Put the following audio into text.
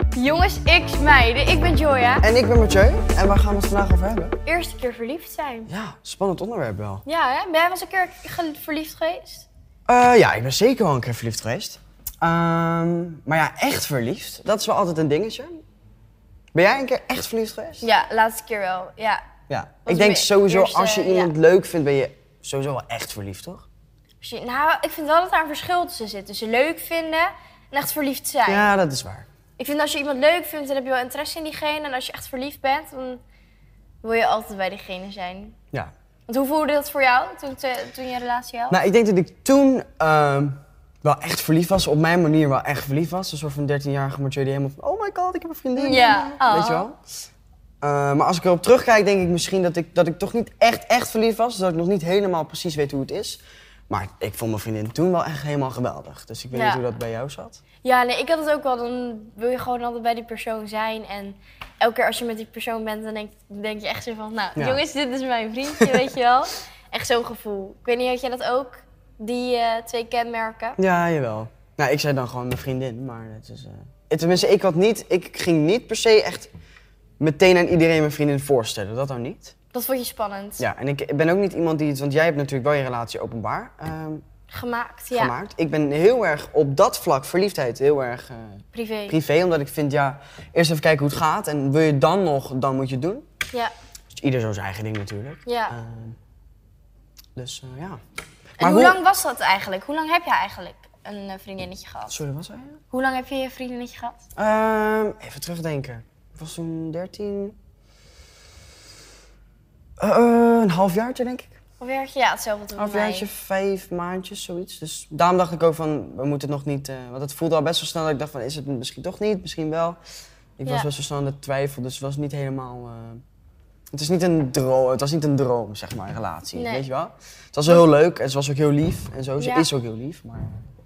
Jongens, X meiden, ik ben Joya. En ik ben Mathieu en waar gaan we het vandaag over hebben? Eerste keer verliefd zijn. Ja, spannend onderwerp wel. Ja, hè? Ben jij wel eens een keer ge- verliefd geweest? Eh, ja, ik ben zeker wel een keer verliefd geweest. Ehm, maar ja, echt verliefd, dat is wel altijd een dingetje. Ben jij een keer echt verliefd geweest? Ja, laatste keer wel. Ja. Ja. was Ik denk mijn sowieso eerste, als je iemand ja. leuk vindt, ben je sowieso wel echt verliefd, toch? Als je- Nou, ik vind wel dat daar een verschil tussen zit. Tussen leuk vinden en echt verliefd zijn. Ja, dat is waar. Ik vind als je iemand leuk vindt, dan heb je wel interesse in diegene. En als je echt verliefd bent, dan wil je altijd bij diegene zijn. Ja. Want hoe voelde dat voor jou toen, te- toen je een relatie had? Nou, ik denk dat ik toen ehm, wel echt verliefd was. Op mijn manier wel echt verliefd was. Een soort van 13-jarige Mathieu die helemaal van... Oh my god, ik heb een vriendin. Ja. Weet je wel? Eh, maar als ik erop terugkijk, denk ik misschien dat ik, dat ik toch niet echt, echt verliefd was. Dus Dat ik nog niet helemaal precies weet hoe het is. Maar ik vond mijn vriendin toen wel echt helemaal geweldig. Dus ik weet Ja. niet hoe dat bij jou zat. Ja, nee, ik had het ook wel. Dan wil je gewoon altijd bij die persoon zijn. En elke keer als je met die persoon bent, dan denk, denk je echt zo van... Nou, Ja. jongens, dit is mijn vriendje, weet je wel. Echt zo'n gevoel. Ik weet niet, had jij dat ook? Die eh, twee kenmerken? Ja, jawel. Nou, ik zei dan gewoon mijn vriendin, maar het is... eh, het- Tenminste, ik, had niet, ik ging niet per se echt meteen aan iedereen mijn vriendin voorstellen. Dat nou niet. Dat vond je spannend. Ja, en ik ben ook niet iemand die het... Want jij hebt natuurlijk wel je relatie openbaar ehm, Gemaakt, ja. gemaakt. Ik ben heel erg op dat vlak, verliefdheid, heel erg eh, Privé. privé. Omdat ik vind, ja, eerst even kijken hoe het gaat. En wil je dan nog, dan moet je het doen. Ja, Dus ieder zo zijn eigen ding natuurlijk. ja. Ehm, dus eh, ja. en hoe, lang was dat eigenlijk? Hoe lang heb je eigenlijk een eh, vriendinnetje gehad? Sorry, wat zei je? Hoe lang heb je je vriendinnetje gehad? Ehm, even terugdenken. Ik was toen 13. Eh, eh, een halfjaartje, denk ik. Alweer, ja, hetzelfde toen Een bij halfjaartje, mij. vijf maandjes, zoiets. Dus daarom dacht ik ook van, we moeten het nog niet... eh, want het voelde al best wel snel dat ik dacht van, is het misschien toch niet? Misschien wel. Ik was Ja. best wel snel in de twijfel, dus het was niet helemaal... eh, het, is niet een droom, het was niet een droom, zeg maar, een relatie, Nee. weet je wel? Het was wel heel leuk en ze was ook heel lief. En zo, ze Ja. is ook heel lief, maar...